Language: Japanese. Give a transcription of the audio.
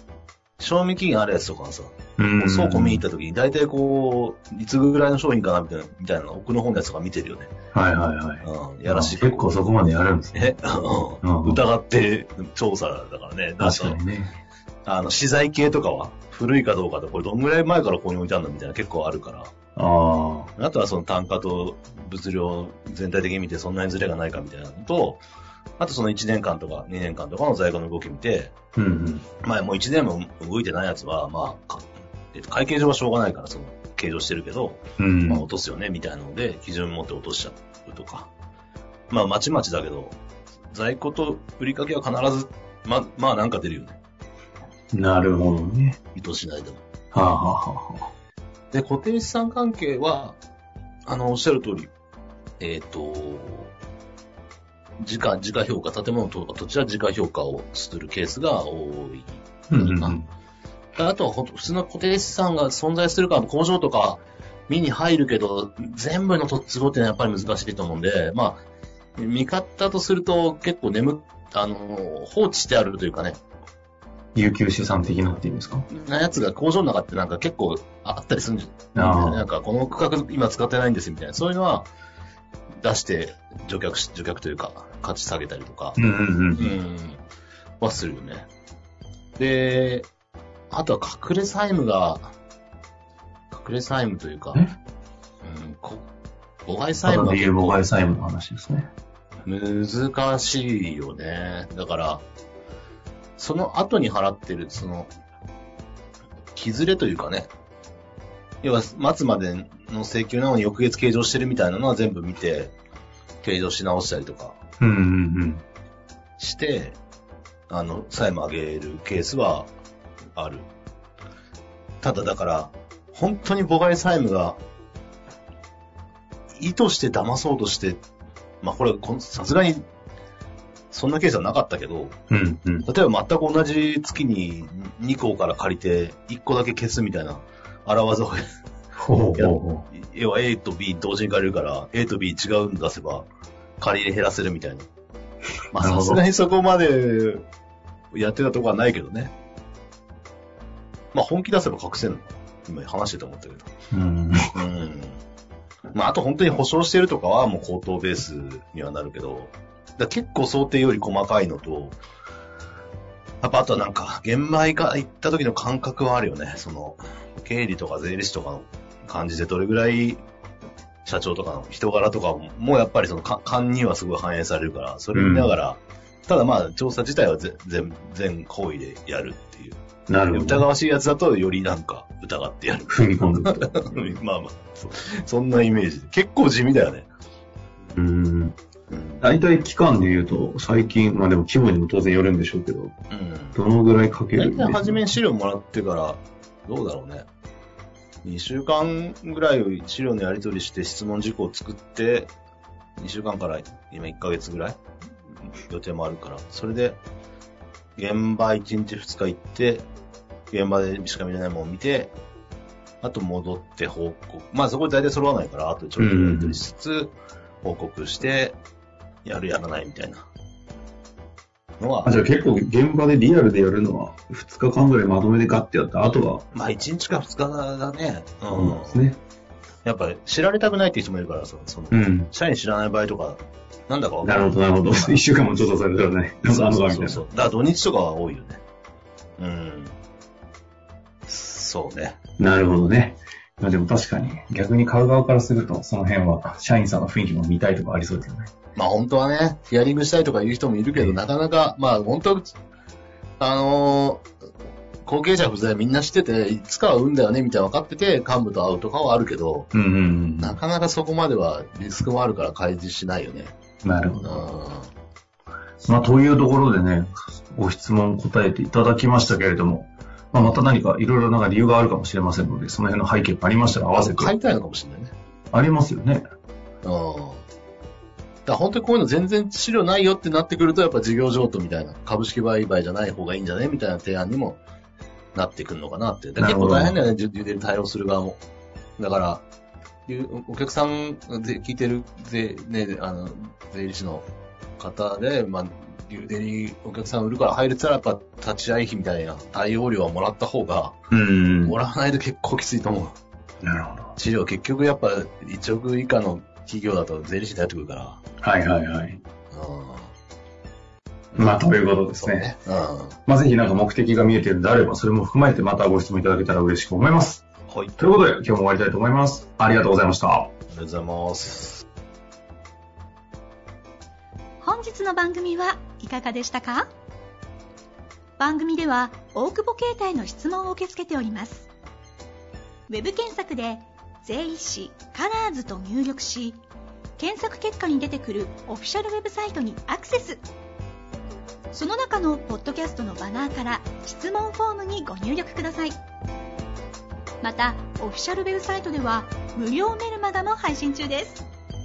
賞味期限あるやつとかさ、うん倉庫見に行った時に、大体こう、いつぐらいの商品かな、みたいな、みたいな、奥の方のやつとか見てるよね。はいはいはい。うん、やらしい。結構そこまでやるんですね。ね、うんうん疑って調査だからね。だから確かにね。あの、資材系とかは、古いかどうかで、これどんぐらい前からここに置いてあるのみたいな結構あるから。ああとはその単価と物量全体的に見てそんなにズレがないかみたいなのと、あとその1年間とか2年間とかの在庫の動き見て、あ。うんうん。まあもう1年も動いてないやつは、まあ、かえっと会計上はしょうがないから、その、計上してるけど、うん。まあ落とすよね、みたいなので、基準持って落としちゃうとか。まあまちまちだけど、在庫と売りかけは必ず、ま、まあなんか出るよね。なるほどね。意図しないでも。はあ、はあはあ、で、固定資産関係は、あの、おっしゃる通り、えっ、と、時価、時価評価、建物とか土地は時価評価をするケースが多い。うんうんうん。あとはほんと、普通の固定資産が存在するから、工場とか、見に入るけど、全部の土地都合ってのはやっぱり難しいと思うんで、まあ、見方とすると結構眠っ、あの、放置してあるというかね、有給資産的なっていうんですかなやつが工場の中ってなんか結構あったりするんじゃああなんかこの区画今使ってないんですみたいな、そういうのは出して除却し、除却というか価値下げたりとかう、んうんううん。ん、はするよね。で、あとは隠れ債務が、隠れ債務というか、えうん、こ母外た債だ務で言う母は外債務の話ですね。結構難しいよね。だから、その後に払ってる、その、気ずれというかね、要は、末までの請求なのに翌月計上してるみたいなのは全部見て、計上し直したりとかうんうんして、あの、債務上げるケースはある。ただだから、本当に母外債務が、意図して騙そうとして、まあこれ、こんさすがに、そんなケースはなかったけど、うん。うんうん。例えば全く同じ月に2校から借りて、1個だけ消すみたいな、荒技を、ほうほうほ要は A と B 同時に借りるから、A と B 違うの出せば、借り入れ減らせるみた いな。まあなるほさどすがにそこまでやってたとこはないけどね。まあ本気出せば隠せるの。今話してて思ったけど。う。うん。うん。まああと本当に保証してるとかはもう口頭ベースにはなるけど、だから結構想定より細かいのと、やっぱあとはなんか、玄米が行った時の感覚はあるよね。その、経理とか税理士とかの感じでどれぐらい社長とかの人柄とかももうやっぱりそのか勘にはすごい反映されるから、それを見ながら、ただまあ調査自体はぜ全、全行為でやるっていう。なるほ疑ど。わしいやつだとよりなんか疑ってやる。踏み込んでいくと。まあまあそ、そんなイメージ。結構地味だよね。うん。うん。大体期間で言うと、最近、まあでも規模にも当然よるんでしょうけど、どのぐらいかける大んです体か初めに資料もらってから、どうだろうね。2週間ぐらい資料のやり取りして質問事項を作って、2週間から今1ヶ月ぐらい予定もあるから、それで、現場1日2日行って、現場でしか見れないものを見て、あと戻って報告。まあそこで大体揃わないから、あとちょっとやり取りしつつ、報告して、やるやらないみたいなのはあ、じゃあ結構現場でリアルでやるのは、2日間ぐらいまとめでガッてやった後は、まあ、1日か2日だね。うんですね。やっぱ、知られたくないっていう人もいるから、その、そのうん。社員知らない場合とか、なんだかわかなんなるい。ほど、なるほ ど。1週間も調査されたらね、なんかあのそかうみたいそうなそう。だから土日とかは多いよね。うん。そうね。なるほどね。まあでも確かに、逆に買う側からすると、その辺は社員さんの雰囲気も見たいとかありそうですよね。まあ本当はね、ヒアリングしたいとか言う人もいるけど、なかなか、まあ本当、あのー後継者不在みんな知ってて、いつかは産んだよね、みたいな分かってて、幹部と会うとかはあるけど、うんうんうん。なかなかそこまではリスクもあるから開示しないよね。なるうほん。ど。はまあというところでね、ご質問答えていただきましたけれども、まあまた何かいろいろなんか理由があるかもしれませんので、その辺の背景もありましたら合わせて。買いたいのかもしれないね。ありますよね。うん。だから本当にこういうの全然資料ないよってなってくると、やっぱ事業譲渡みたいな、株式売買じゃない方がいいんじゃねみたいな提案にもなってくるのかなって。でな結るほど構大変だよね、デュデル対応する側も。だから、ゆお客さんで聞いてる税,、ね、あの税理士の方で、まあ、デュデリお客さん売るから入るって言ったら、やっぱ立ち会い費みたいな対応料はもらった方が、うんもらわないと結構きついと思う。なるほど。資料結局やっぱ1億以下の企業だと税理士になってくるから。はいはいはい。うんまあ、ということですそうね。ね。うん。はまあ、ぜひなんか目的が見えてるんであれば、それも含めてまたご質問いただけたら嬉しく思います。い。ありがということで、今日も終わりたいと思います。ありがとうございました。とうございます。本日の番組はいかがでしたか番組では大久保携帯の質問を受け付けておりますウェブ検索で「税理士カラーズと入力し検索結果に出てくるオフィシャルウェブサイトにアクセスその中のポッドキャストのバナーから質問フォームにご入力くださいまたオフィシャルウェブサイトでは無料メルマガも配信中です